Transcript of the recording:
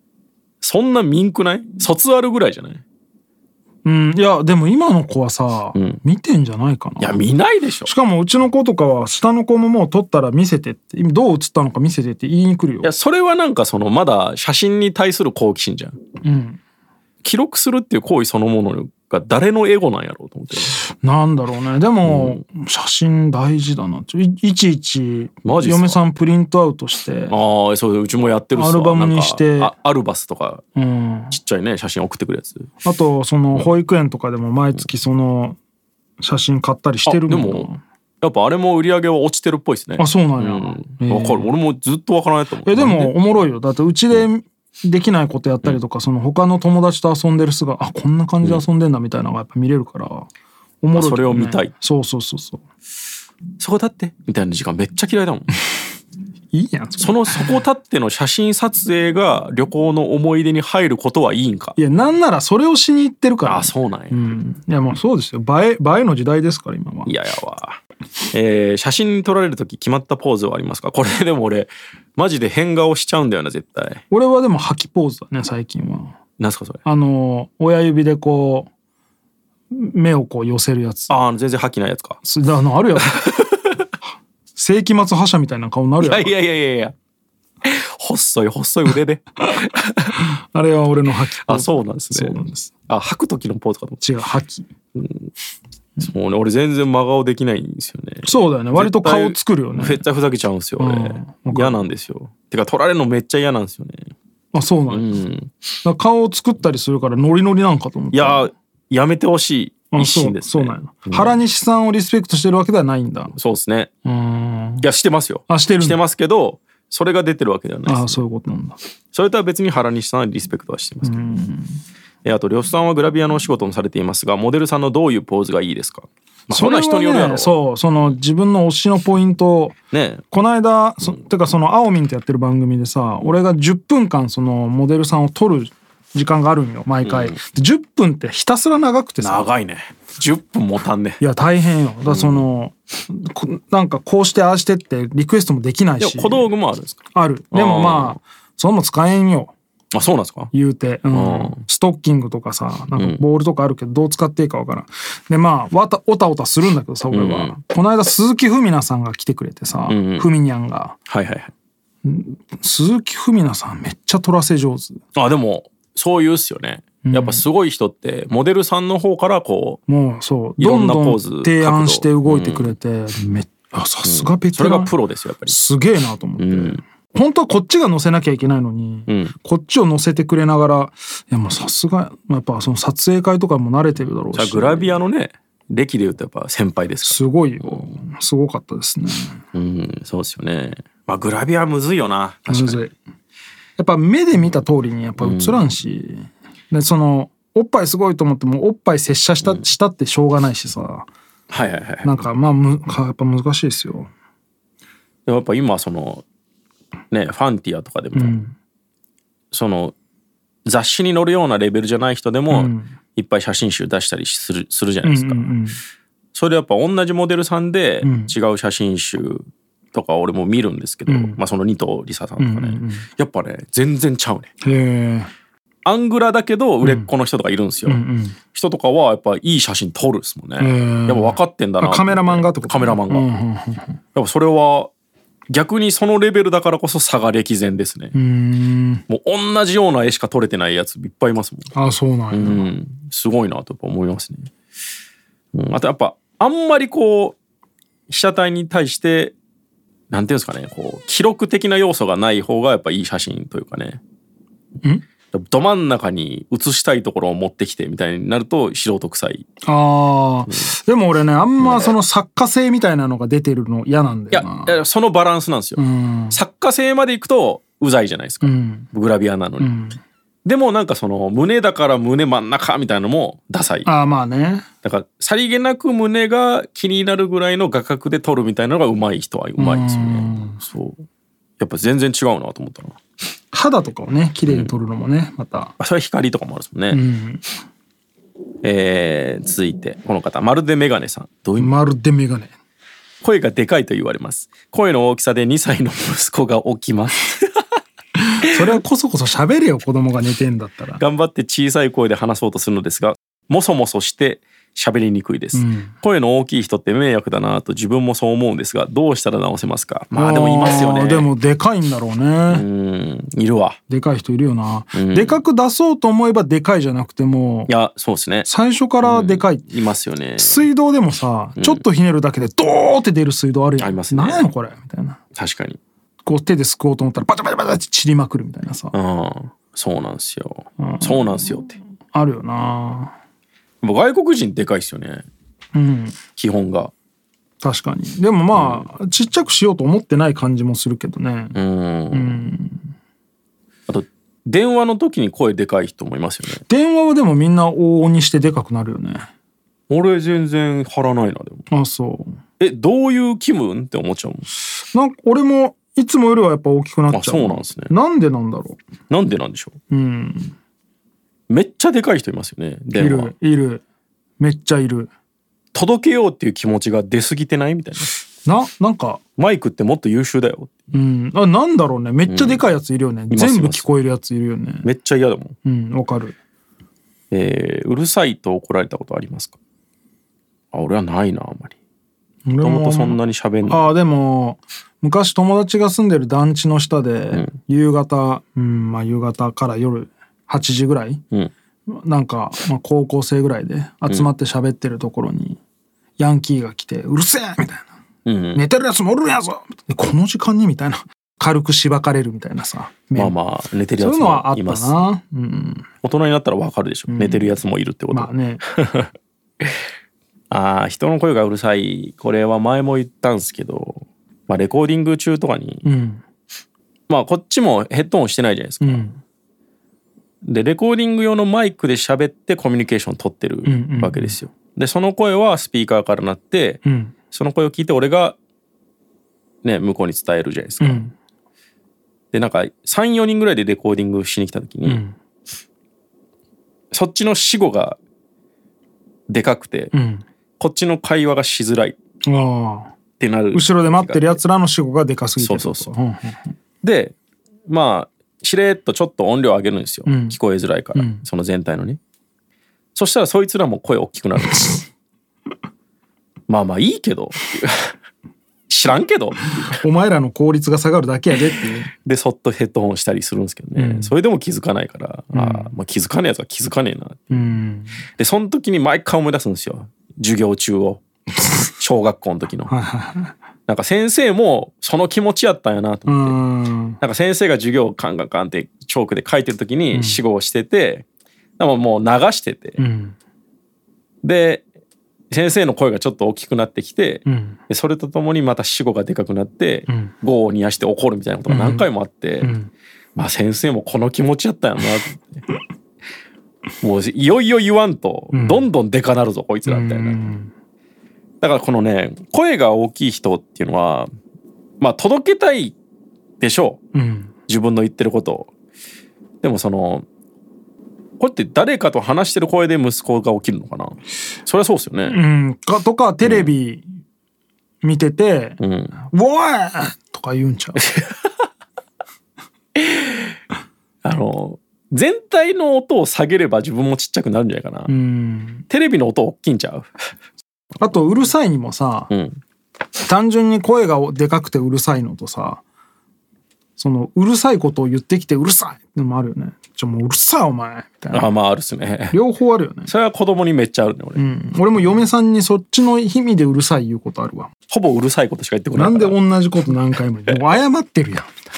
そんなミンくない卒アルぐらいじゃないいうん、いやでも今の子はさ、うん見てんじゃないかなや、見ないでしょし。かもうちの子とかは下の子ももう撮ったら見せてって今どう映ったのか見せてって言いに来るよいや、それはなんかその、まだ写真に対する好奇心じゃん。うん記録するっていう行為そのものが誰のエゴなんやろうと 思って。なんだろうね。でも、写真大事だな。ちょいいちいち、マジっすか嫁さんプリントアウトして、ああ、そう、うちもやってるっすわアルバムにしてなんかあアルバスとか、うん。ちっちゃいね、写真送ってくるやつ。あと、その、保育園とかでも毎月その、写真買ったりしてるあでもんなも、やっぱあれも売り上げは落ちてるっぽいですね。あ、そうなんうや。ん。わかる。俺もずっとわからないと思う。えでなんもおもろいよだってうちでできないことやったりとか、その他の友達と遊んでる姿あこんな感じで遊んでんだみたいなのがやっぱ見れるからおもろいけどね、あそれを見たいそうそうそうそうそこ立ってみたいな時間めっちゃ嫌いだも ん。いいやんそそのそこ立っての写真撮影が旅行の思い出に入ることはいいんかい。やなんならそれをしに行ってるからあ、そうなんや。うん、いやもうそうですよ映え映えの時代ですから今はいややわ。えー写真に撮られる時決まったポーズはありますかこれでも俺、マジで変顔しちゃうんだよな、絶対。俺はでも吐きポーズだね最近はなんすかそれ。あの親指でこう目をこう寄せるやつああ、全然吐きないやつか。それだあのあ るやろ世紀末覇者みたいな顔になるいややろいやいやいやいや。細い細い腕で。あれは俺の吐きポーあ、ズそうなんですそうなねん。ですあ、吐く時のポーズかと思っ違う覇気た。そうね。俺全然真顔できないんですよね。そうだよね割と顔作るよね絶対ふざけちゃうんですよ、俺うんわかる嫌なんですよ。てか、撮られるのめっちゃ嫌なんですよね。あそうなうんだだん。から顔を作ったりするからノリノリなんかと思っいてや、やめてほしい。一心です、そうね。そうなんや原西さんをリスペクトしてるわけではないんだそうですね。うーんいや、してますよ。あしてるんだしてますけど、それが出てるわけではないあであす。そういうことなんだそれとは別に原西さんはリスペクトはしてますけど。えあと、呂布さんはグラビアのお仕事もされていますが、モデルさんのどういうポーズがいいですか、まあ、そんな人によるやろ。それはねそうその自分の推しのポイントをねこの間そてかそのあおみんってやってる番組でさ俺が10分間そのモデルさんを撮る時間があるんよ毎回、で10分ってひたすら長くてさ長いね。10分もたんね。いや大変よだからその、こなんかこうしてああしてってリクエストもできないでもし小道具もあるんですかあるでもまあそんなもん使えんよあ、そうなんですか言うて、うんうんストッキングとかさなんかボールとかあるけどどう使っていいかわからんでまあわたおたおたするんだけどさ俺は、この間鈴木文奈さんが来てくれてさ、んうんふみにゃんがはいはいはい。鈴木文奈さんめっちゃ取らせ上手あでもそういうっすよね。やっぱすごい人ってモデルさんの方からこうもうそういろどんんなどポーんズ提案して動いてくれて、めっあさすがベテそラれン、がプロですよやっぱり。すげえなと思って、ん本当はこっちが乗せなきゃいけないのに、んこっちを乗せてくれながらいやもうさすがやっぱその撮影会とかも慣れてるだろうじゃあしグラビアのね歴で言うとやっぱ先輩ですかすごいよすごかったですねら。うんそうですよね。まあグラビアむずいよな。むずいやっぱ目で見た通りにやっぱ映らんし、でそのおっぱいすごいと思ってもおっぱい接写した,、したってしょうがないしさはいはいはい。なんかまあむやっぱ難しいですよでもやっぱ今そのねファンティアとかでも、その雑誌に載るようなレベルじゃない人でも、いっぱい写真集出したりするするじゃないですか。それでやっぱ同じモデルさんで違う写真集とか俺も見るんですけど、まあその二藤梨沙さんとかね、やっぱね全然ちゃうねへえアングラだけど売れっ子の人とかいるんですよ、人とかはやっぱいい写真撮るっすもんね、んやっぱ分かってんだなカメラマンがってことカメラマンが、うんうんやっぱそれは逆にそのレベルだからこそ差が歴然ですね、うんもう同じような絵しか撮れてないやついっぱいいますもんあそうなんや、うん、すごいなとやっぱ思いますね。うん、あとやっぱあんまりこう被写体に対してなんていうんですかねこう記録的な要素がない方がやっぱいい写真というかね。ど真ん中に写したいところを持ってきてみたいになると素人臭い。いああ、でも俺ね、あんまその作家性みたいなのが出てるの嫌なんだやよな。いやそのバランスなんですよ。作家性までいくとうざいじゃないですか、んグラビアなのに。でもなんかその胸だから胸真ん中みたいなのもダサいああ、まあね。だからさりげなく胸が気になるぐらいの画角で撮るみたいなのがうまい人はうまいですよね。そうやっぱ全然違うなと思ったな。肌とかをね、綺麗に撮るのもね、また。あそれは光とかもあるですもんね。えー続いてこの方まるでメガネさんどういう意味まるでメガネ。声がでかいと言われます声の大きさで2歳の息子が起きます それはこそこそ喋れよ、子供が寝てんだったら。頑張って小さい声で話そうとするのですがもそもそして喋りにくいです、声の大きい人って迷惑だなと自分もそう思うんですがどうしたら直せますか まあでもいますよあねーでもでかいんだろううね。んいるわでかい人いるよな。でかく出そうと思えばでかいじゃなくてもい、やそうですね最初からでかい。いますよね水道でもさ、ちょっとひねるだけでドーって出る水道あるやん。ありますねなんやのこれみたいな。確かにこう手ですくおうと思ったらバチャバチャバチャって散りまくるみたいなさ。うんそうなんですよ、そうなんですよってあるよな。やっぱ外国人でかいですよねうん。基本が確かに。でもまあ、ちっちゃくしようと思ってない感じもするけどね。うんあと電話の時に声でかい人もいますよね電話はでもみんな往々にしてでかくなるよね。俺全然張らないなでもあ、そう。えどういう気分って思っちゃうもなんんか俺もいつもよりはやっぱ大きくなっちゃう。あそうなんですねなんでなんだろなんでなんでしょう。うん。うめっちゃでかい人いますよねい電話る、いる。めっちゃいる。届けようっていう気持ちが出過ぎてないみたいなな、なんか、マイクってもっと優秀だようん。あ、なんだろうね。めっちゃでかいやついるよね。ます全部聞こえるやついるよね。めっちゃ嫌だもん、うん、わかる。えーうるさいと怒られたことありますかあ俺はないなあんまり俺もとももとそんなに喋んないああ、でも、昔友達が住んでる団地の下で、夕方、うん、まあ夕方から夜8時ぐらい、うんなんか、まあ、高校生ぐらいで集まって喋ってるところに、ヤンキーが来て、うるせえみたいな。うんうん寝てるやつもおるんやぞみたいなこの時間にみたいな。軽くしばかれるみたいなさ。まあまあ寝てるそやういつうのはあもったいますな。うん。大人になったらわかるでしょ、寝てるやつもいるってこと、まあね。あー人の声がうるさいこれは前も言ったんですけど、まあ、レコーディング中とかに、うん。まあこっちもヘッドホンしてないじゃないですうか、ん。でレコーディング用のマイクで喋ってコミュニケーション取ってるんうんわけですよ、でその声はスピーカーから鳴って、うん。その声を聞いて俺がね向こうに伝えるじゃないですうか、ん。でなんか34人ぐらいでレコーディングしに来た時に、うん。そっちの死後がでかくて、うん。こっちの会話がしづらいっああ。てなる後ろで待ってるやつらの死後がでかすぎてるそうそうそうん。でまあしれっとちょっと音量上げるんですよ、聞こえづらいから、その全体のねそしたらそいつらも声大きくなるんですよ まあまあいいけど っていう知らんけどっていおう前らの効率が下がるだけやでっていう。でそっとヘッドホンしたりするんですけどね、それでも気づかないから、あーまあ、気づかねえやつは気づかねえなってうん。でその時に毎回思い出すんですよ授業中 を小学校の時のなんか先生もその気持ちやったんやなとう思って、ん。なんか先生が授業をカンカンカンってチョークで書いてる時に死語をしてて、でももう流してて、うん。で先生の声がちょっと大きくなってきて、うん。でそれとともにまた死語がでかくなって、ん語を煮やして怒るみたいなことが何回もあって、んまあ先生もこの気持ちやったよなって もういよいよ言わんと、どんどんでかなるぞこいつらみたいな、だからこのね声が大きい人っていうのはまあ届けたいでしょううん。自分の言ってることをでもそのこれって誰かと話してる声で息子が起きるのかなそりゃそうですようね、ん。か、とか、テレビ見てて、うんおいとか言うんちゃう。あの全体の音を下げれば自分もちっちゃくなるんじゃないかな、うん。テレビの音大きいんちゃうあと、うるさいにもさ、うん単純に声がでかくてうるさいのとさ、その、うるさいことを言ってきてうるさいのもあるよね。ちょ、もううるさいお前みたいな。あまああるっすね両方あるよね。それは子供にめっちゃあるね俺、うん俺も嫁さんにそっちの意味でうるさい言うことあるわ。ほぼうるさいことしか言ってこなないんからで同じこと何回も言うもう謝ってるやん。